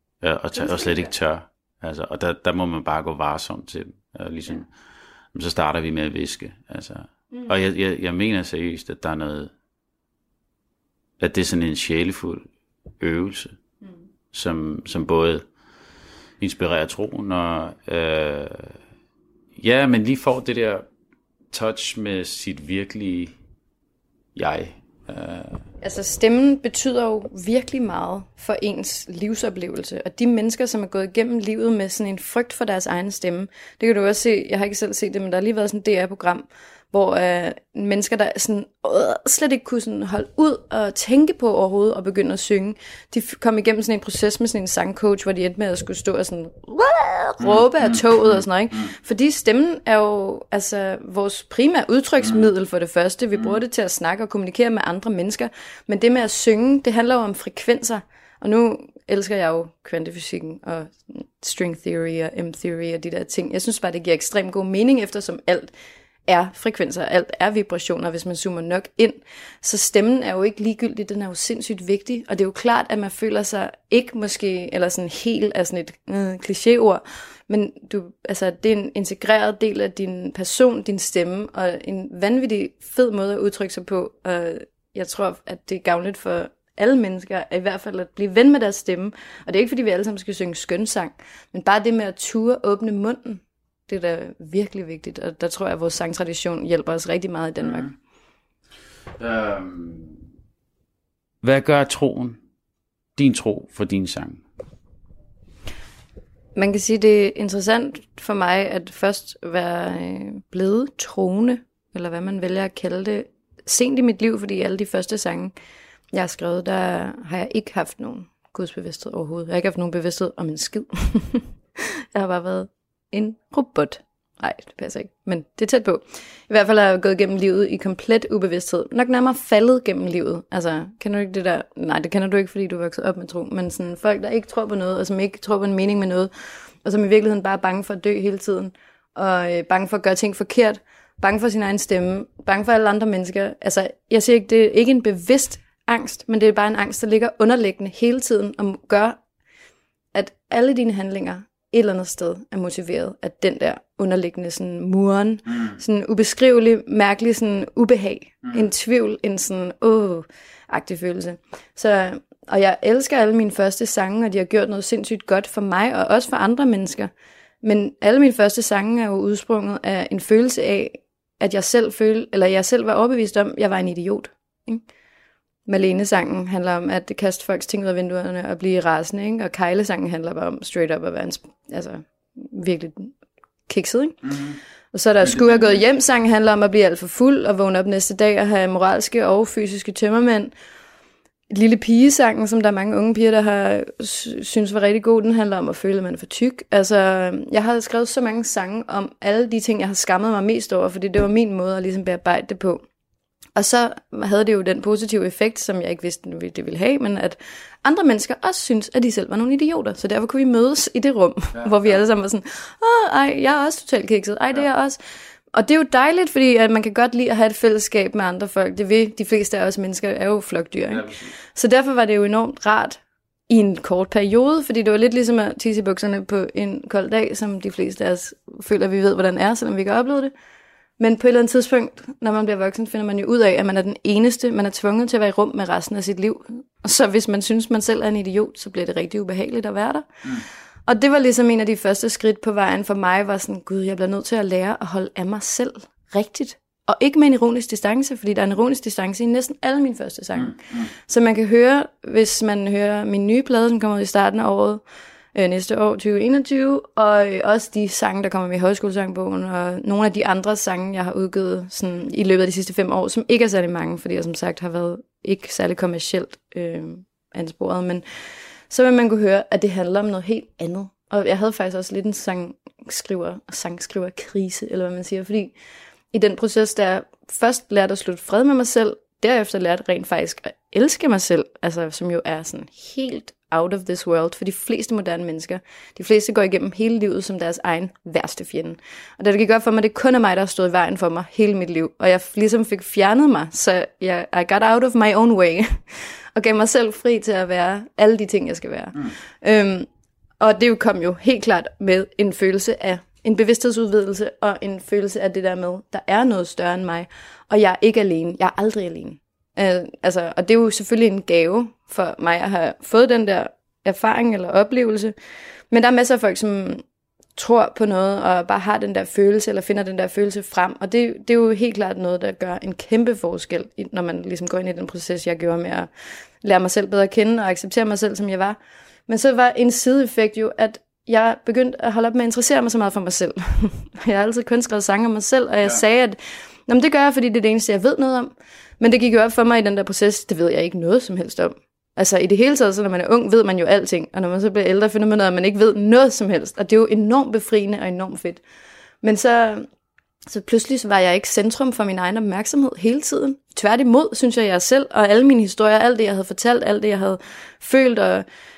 ja, og, tør, og slet ikke tør. Altså, og der, der må man bare gå varsomt til dem. Og ligesom, ja. Så starter vi med at viske. Altså. Mm. Og jeg, jeg, jeg mener seriøst, at der er noget, at det er sådan en sjælefuld øvelse, mm. som, som både inspirerer troen og øh, ja, men lige får det der touch med sit virkelige jeg. Uh, Altså stemmen betyder jo virkelig meget for ens livsoplevelse, og de mennesker, som er gået igennem livet med sådan en frygt for deres egen stemme, det kan du også se, jeg har ikke selv set det, men der har lige været sådan et DR-program, hvor øh, mennesker, der sådan, øh, slet ikke kunne sådan holde ud og tænke på overhovedet og begynde at synge, de kom igennem sådan en proces med sådan en sangcoach, hvor de endte med at skulle stå og sådan råbe af toget og sådan noget. Ikke? Fordi stemmen er jo altså, vores primære udtryksmiddel for det første. Vi bruger det til at snakke og kommunikere med andre mennesker. Men det med at synge, det handler jo om frekvenser. Og nu elsker jeg jo kvantefysikken og string theory og M-theory og de der ting. Jeg synes bare, det giver ekstremt god mening, eftersom alt er frekvenser, alt er vibrationer, hvis man zoomer nok ind. Så stemmen er jo ikke ligegyldig, den er jo sindssygt vigtig, og det er jo klart, at man føler sig ikke måske, eller sådan helt af sådan et øh, klichéord, men du, altså, det er en integreret del af din person, din stemme, og en vanvittig fed måde at udtrykke sig på, og jeg tror, at det er gavnligt for alle mennesker, i hvert fald at blive ven med deres stemme. Og det er ikke, fordi vi alle sammen skal synge skønsang, men bare det med at ture åbne munden, det er da virkelig vigtigt, og der tror jeg, at vores sangtradition hjælper os rigtig meget i Danmark. Mm. Um, hvad gør troen, din tro, for din sang? Man kan sige, det er interessant for mig at først være øh, blevet troende, eller hvad man vælger at kalde det, sent i mit liv, fordi alle de første sange, jeg har skrevet, der har jeg ikke haft nogen gudsbevidsthed overhovedet. Jeg har ikke haft nogen bevidsthed om en skid. jeg har bare været en robot. Nej, det passer ikke, men det er tæt på. I hvert fald har jeg gået gennem livet i komplet ubevidsthed. Nok nærmere faldet gennem livet. Altså, kender du ikke det der? Nej, det kender du ikke, fordi du er vokset op med tro. Men sådan folk, der ikke tror på noget, og som ikke tror på en mening med noget, og som i virkeligheden bare er bange for at dø hele tiden, og øh, bange for at gøre ting forkert, bange for sin egen stemme, bange for alle andre mennesker. Altså, jeg siger ikke, det er ikke en bevidst angst, men det er bare en angst, der ligger underliggende hele tiden, og gør, at alle dine handlinger et eller andet sted er motiveret af den der underliggende sådan muren, mm. sådan ubeskrivelig, mærkelig sådan ubehag, mm. en tvivl, en sådan åh, agtig følelse. Så, og jeg elsker alle mine første sange, og de har gjort noget sindssygt godt for mig, og også for andre mennesker. Men alle mine første sange er jo udsprunget af en følelse af, at jeg selv følte, eller jeg selv var overbevist om, at jeg var en idiot. Ikke? Malene-sangen handler om at kaste folks ting ud af vinduerne og blive rasende, ikke? og Kejle-sangen handler bare om straight up at være en, altså, virkelig kikset. Ikke? Mm-hmm. Og så er der Skulle have gået hjem, sangen handler om at blive alt for fuld og vågne op næste dag og have moralske og fysiske tømmermænd. Lille pigesangen, som der er mange unge piger, der har synes var rigtig god, den handler om at føle, at man er for tyk. Altså, jeg har skrevet så mange sange om alle de ting, jeg har skammet mig mest over, fordi det var min måde at ligesom bearbejde det på. Og så havde det jo den positive effekt, som jeg ikke vidste, det ville have, men at andre mennesker også synes, at de selv var nogle idioter. Så derfor kunne vi mødes i det rum, ja, hvor vi ja. alle sammen var sådan, åh, ej, jeg er også totalt kikset, ej, det er jeg også. Og det er jo dejligt, fordi at man kan godt lide at have et fællesskab med andre folk. Det vil de fleste af os mennesker er jo flokdyr. Ikke? Ja, så derfor var det jo enormt rart i en kort periode, fordi det var lidt ligesom at tisse i bukserne på en kold dag, som de fleste af os føler, at vi ved, hvordan er, selvom vi ikke har oplevet det. Men på et eller andet tidspunkt, når man bliver voksen, finder man jo ud af, at man er den eneste, man er tvunget til at være i rum med resten af sit liv. Og så hvis man synes, man selv er en idiot, så bliver det rigtig ubehageligt at være der. Mm. Og det var ligesom en af de første skridt på vejen for mig, var sådan, gud, jeg bliver nødt til at lære at holde af mig selv rigtigt. Og ikke med en ironisk distance, fordi der er en ironisk distance i næsten alle mine første sange. Mm. Mm. Så man kan høre, hvis man hører min nye plade, som kommer ud i starten af året, øh, næste år, 2021, og øh, også de sange, der kommer med i højskolesangbogen, og nogle af de andre sange, jeg har udgivet sådan, i løbet af de sidste fem år, som ikke er særlig mange, fordi jeg som sagt har været ikke særlig kommercielt øh, ansporet, men så vil man kunne høre, at det handler om noget helt andet. Og jeg havde faktisk også lidt en sangskriver, sangskriver krise, eller hvad man siger, fordi i den proces, der jeg først lærte at slutte fred med mig selv, derefter lærte rent faktisk at elske mig selv, altså som jo er sådan helt out of this world for de fleste moderne mennesker. De fleste går igennem hele livet som deres egen værste fjende. Og det, der gik op for mig, det kun er mig, der har stået i vejen for mig hele mit liv. Og jeg ligesom fik fjernet mig, så jeg, I got out of my own way. og gav mig selv fri til at være alle de ting, jeg skal være. Mm. Øhm, og det kom jo helt klart med en følelse af en bevidsthedsudvidelse og en følelse af det der med, der er noget større end mig, og jeg er ikke alene. Jeg er aldrig alene. Uh, altså, og det er jo selvfølgelig en gave for mig at have fået den der erfaring eller oplevelse. Men der er masser af folk, som tror på noget, og bare har den der følelse, eller finder den der følelse frem. Og det, det er jo helt klart noget, der gør en kæmpe forskel, når man ligesom går ind i den proces, jeg gjorde med at lære mig selv bedre at kende, og acceptere mig selv, som jeg var. Men så var en sideeffekt jo, at jeg begyndte at holde op med at interessere mig så meget for mig selv. jeg har altid kun skrevet sange om mig selv, og jeg ja. sagde, at Nå, men det gør jeg, fordi det er det eneste, jeg ved noget om. Men det gik jo op for mig i den der proces, det ved jeg ikke noget som helst om. Altså i det hele taget, så når man er ung, ved man jo alting, og når man så bliver ældre, finder man noget, at man ikke ved noget som helst. Og det er jo enormt befriende og enormt fedt. Men så, så pludselig så var jeg ikke centrum for min egen opmærksomhed hele tiden. Tværtimod, synes jeg, jeg selv, og alle mine historier, alt det, jeg havde fortalt, alt det, jeg havde følt og